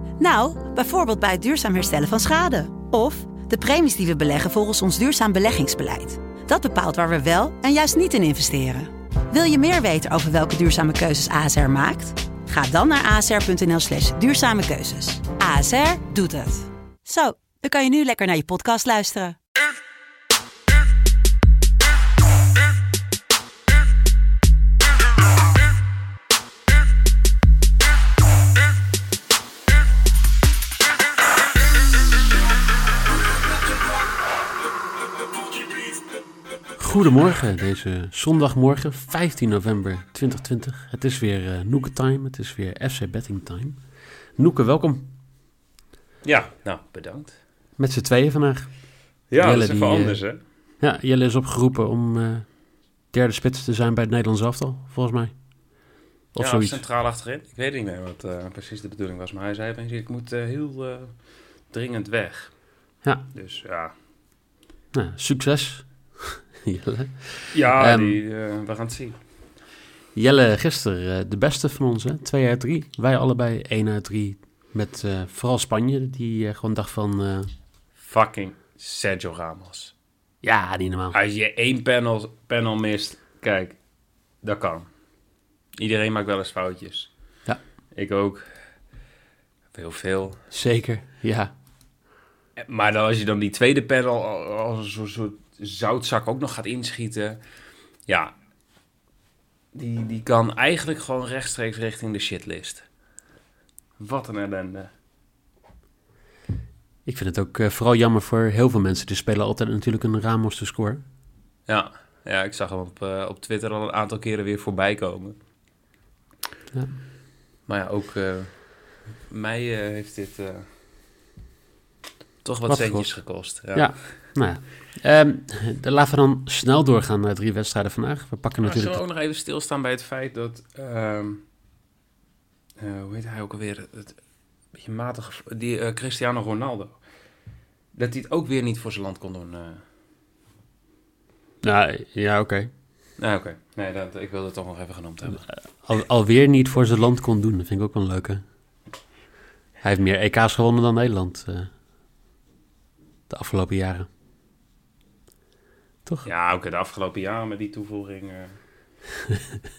Nou, bijvoorbeeld bij het duurzaam herstellen van schade. Of de premies die we beleggen volgens ons duurzaam beleggingsbeleid. Dat bepaalt waar we wel en juist niet in investeren. Wil je meer weten over welke duurzame keuzes ASR maakt? Ga dan naar asr.nl slash duurzame keuzes. ASR doet het. Zo, dan kan je nu lekker naar je podcast luisteren. Goedemorgen, deze zondagmorgen, 15 november 2020. Het is weer uh, Noeke Time, het is weer FC Betting Time. Noeke, welkom. Ja, nou, bedankt. Met z'n tweeën vandaag. Ja, Jelle, dat is even die, eh, anders, hè? Ja, Jelle is opgeroepen om eh, derde spits te zijn bij het Nederlands elftal, volgens mij. Of ja, zoiets. centraal achterin. Ik weet niet meer wat precies de bedoeling was, maar hij zei opeens, ik moet heel dringend weg. Ja. Dus ja. Nou, succes, Jelle. Ja, Ehm, die, eh, we gaan het zien. Jelle, gisteren eh, de beste van ons, hè? 2 uit 3. Wij allebei 1 uit 3. Met eh, vooral Spanje, die gewoon dacht van... Fucking Sergio Ramos. ja, niet normaal. Als je één panel, panel mist, kijk, dat kan. Iedereen maakt wel eens foutjes. Ja. Ik ook. Heel veel. Zeker, ja. Maar dan, als je dan die tweede panel al- als een soort zoutzak ook nog gaat inschieten. Ja, die, die kan eigenlijk gewoon rechtstreeks richting de shitlist. Wat een ellende. Ik vind het ook eh, vooral jammer voor heel veel mensen. Die spelen altijd natuurlijk een Ramos te score. Ja, ja ik zag hem op, eh, op Twitter al een aantal keren weer voorbij komen. Ja. Maar ja, ook eh, mij heeft dit toch wat, Wat centjes gekost. Ja. Ja, nou ja. Ehm, dan laten we dan snel doorgaan naar drie wedstrijden vandaag. We pakken natuurlijk... zullen we ook nog even stilstaan bij het feit dat... ehm, eh, hoe heet hij ook alweer? Het beetje matig... Die eh, Cristiano Ronaldo. Dat hij het ook weer niet voor zijn land kon doen. eh. Nou, ja, oké. Nou, oké. Nee, dat, ik wilde het toch nog even genoemd hebben. Al, alweer niet voor zijn land kon doen. Dat vind ik ook wel een leuke. Hij heeft meer EK's gewonnen dan Nederland. de afgelopen jaren. Toch? Ja, oké. de afgelopen jaren met die toevoeging... eh,